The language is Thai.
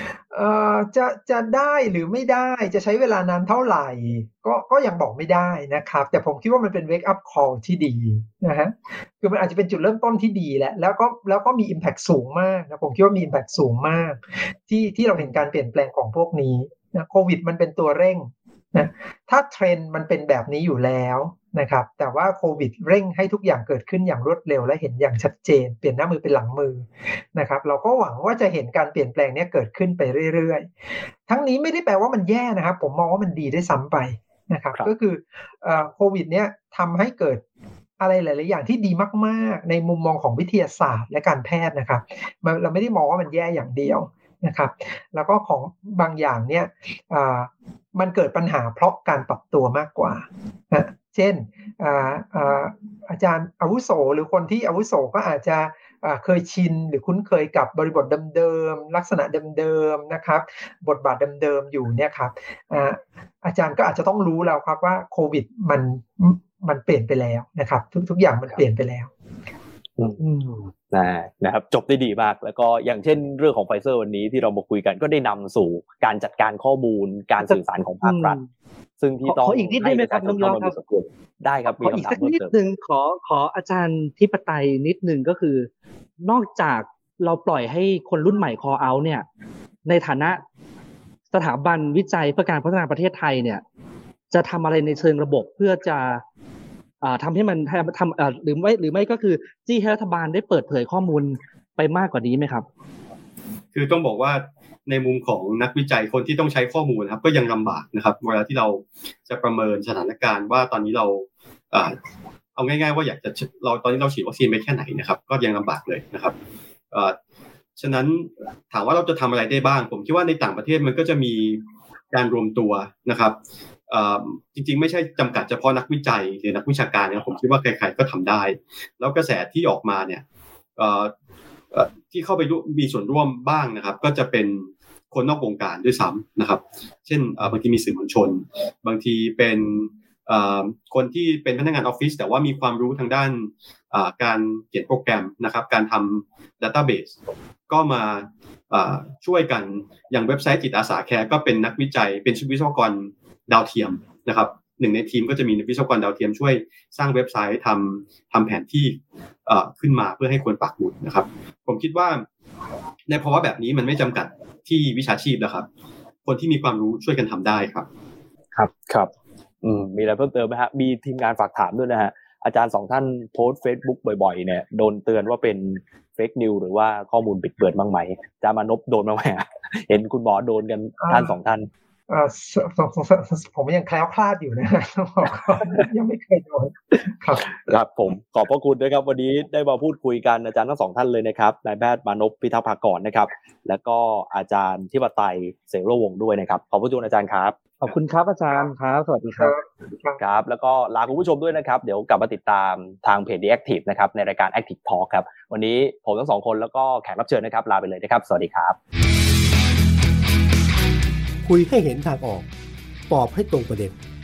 จะจะได้หรือไม่ได้จะใช้เวลานานเท่าไหร่ ก็ก็ยังบอกไม่ได้นะครับ แต่ผมคิดว่ามันเป็น wake up call ที่ดีนะฮะคือมันอาจจะเป็นจุดเริ่มต้นที่ดีแหละแล้วก็แล้วก็มี impact สูงมากนะผมคิดว่ามี impact สูงมาก ที่ที่เราเห็นการเปลี่ยนแปลงของพวกนี้นะโควิดมันเป็นตัวเร่ง นะถ้าเทรนด์มันเป็นแบบนี้อยู่แล้วนะครับแต่ว่าโควิดเร่งให้ทุกอย่างเกิดขึ้นอย่างรวดเร็วและเห็นอย่างชัดเจน เปลี่ยนหน้ามือเป็นหลังมือนะครับเราก็หวังว่าจะเห็นการเปลี่ยนแปลงนี้เกิดขึ้นไปเรื่อยๆ ทั้งนี้ไม่ได้แปลว่ามันแย่นะครับ ผมมองว่ามันดีได้ซ้ำไปนะครับก็คือโควิด เนี้ยทำให้เกิดอะไรหลาย ๆ อย่างที่ดีมาก ๆ ในมุมมองของวิทยาศาสตร์และการแพทย์นะครับเราไม่ได้มองว่ามันแย่อย่างเดียว นะครับ แล้วก็ของบางอย่างเนี่ยมันเกิดปัญหาเพราะการปรับตัวมากกว่านะเช่นอาจารย์อาวุโสหรือคนที่อาวุโสก็อาจจะเคยชินหรือคุ้นเคยกับบริบทเดิมๆลักษณะเดิมๆนะครับ บทบาทเดิมๆอยู่เนี่ยครับอาจารย์ก็อาจจะต้องรู้แล้วครับว่าโควิดมันมันเปลี่ยนไปแล้วนะครับ ทุกๆอย่างมันเปลี่ยนไปแล้ว นะนะครับจบได้ดีมาก แล้วก็อย่างเช่นเรื่องของไฟเซอร์วันนี้ที่เรามาคุยกันก็ได้นำสู่การจัดการข้อมูลการสื่อสารของภาครัฐ ซึ่งที่ต้องขออีกนิดได้ไหมครับน้องยอครับได้ครับขออีกสักนิดหนึ่งขอขออาจารย์ทิปไตยนิดนึงก็คือ นอกจากเราปล่อยให้คนรุ่นใหม่คอเอาเนี่ย ในฐานะสถาบันวิจัยเพื่อการพัฒนาประเทศไทยเนี่ย จะทำอะไรในเชิงระบบเพื่อจะ ทำให้มันทำหรือไม่หรือไม่ก็คือจี้ให้รัฐบาลได้เปิดเผยข้อมูลไปมากกว่านี้ไหมครับ คือต้องบอกว่าในมุมของนักวิจัยคนที่ต้องใช้ข้อมูลครับ ก็ยังลำบากนะครับเวลาที่เราจะประเมินสถานการณ์ว่าตอนนี้เราเอาง่าย ๆ ว่าอยากจะเราตอนนี้เราฉีดวัคซีนไปแค่ไหนนะครับ ก็ยังลำบากเลยนะครับฉะนั้นถามว่าเราจะทำอะไรได้บ้าง ผมคิดว่าในต่างประเทศมันก็จะมีการรวมตัวนะครับ จริงๆ ไม่ใช่จำกัดเฉพาะนักวิจัยหรือนักวิชาการนะผมคิดว่าใครๆก็ทำได้ แล้วกระแสที่ออกมาเนี่ยที่เข้าไปมีส่วนร่วมบ้างนะครับ ก็จะเป็นคนนอกวงการด้วยซ้ำนะครับ เช่นบางทีมีสื่อมวลชน บางทีเป็นคนที่เป็นพนักงานออฟฟิศแต่ว่ามีความรู้ทางด้านการเขียนโปรแกรมนะครับ การทำดัตต้าเบสก็มา ช่วยกันอย่างเว็บไซต์จิตอาสาแคร์ก็เป็นนักวิจัย เป็นวิศวกรดาวเทียมนะครับหนึ่งในทีมก็จะมีวิศวกรดาวเทียมช่วยสร้างเว็บไซต์ทำทำแผนที่ขึ้นมาเพื่อให้คนปักหมุดนะครับ ผมคิดว่าในภาวะแบบนี้มันไม่จำกัดที่วิชาชีพนะครับ คนที่มีความรู้ช่วยกันทำได้ครับ ครับครับอืมมีอะไรเพิ่มเติมไหมฮะมีทีมงานฝากถามด้วยนะฮะ อาจารย์สองท่านโพสต์เฟซบุ๊กบ่อยๆเนี่ยโดนเตือนว่าเป็นเฟกนิวหรือว่าข้อมูลบิดเบือนบ้างไหมจะมานบโดนบ้างไหมเห็นคุณหมอโดนกันท่านสองท่านผมยังแคล้วคลาดอยู่นะยังไม่เคยโดนครับ ครับผมขอบพระคุณนะครับวันนี้ได้มาพูดคุยกันอาจารย์ทั้งสองท่านเลยนะครับนายแพทย์มานพพิทักษ์ภากรนะครับ แล้วก็อาจารย์ทิปไตยเสรวงด้วยนะครับขอบพระคุณอาจารย์ครับ ขอบคุณครับอาจารย์ครับ สวัสดีครับครับ แล้วก็ลาคุณผู้ชมด้วยนะครับ เดี๋ยวกลับมาติดตามทางเพจ The Active นะครับ ในรายการ Active Talk ครับ วันนี้ผมทั้งสองคนแล้วก็แขกรับเชิญนะครับ ลาไปเลยนะครับ สวัสดีครับ คุยให้เห็นทางออก ตอบให้ตรงประเด็น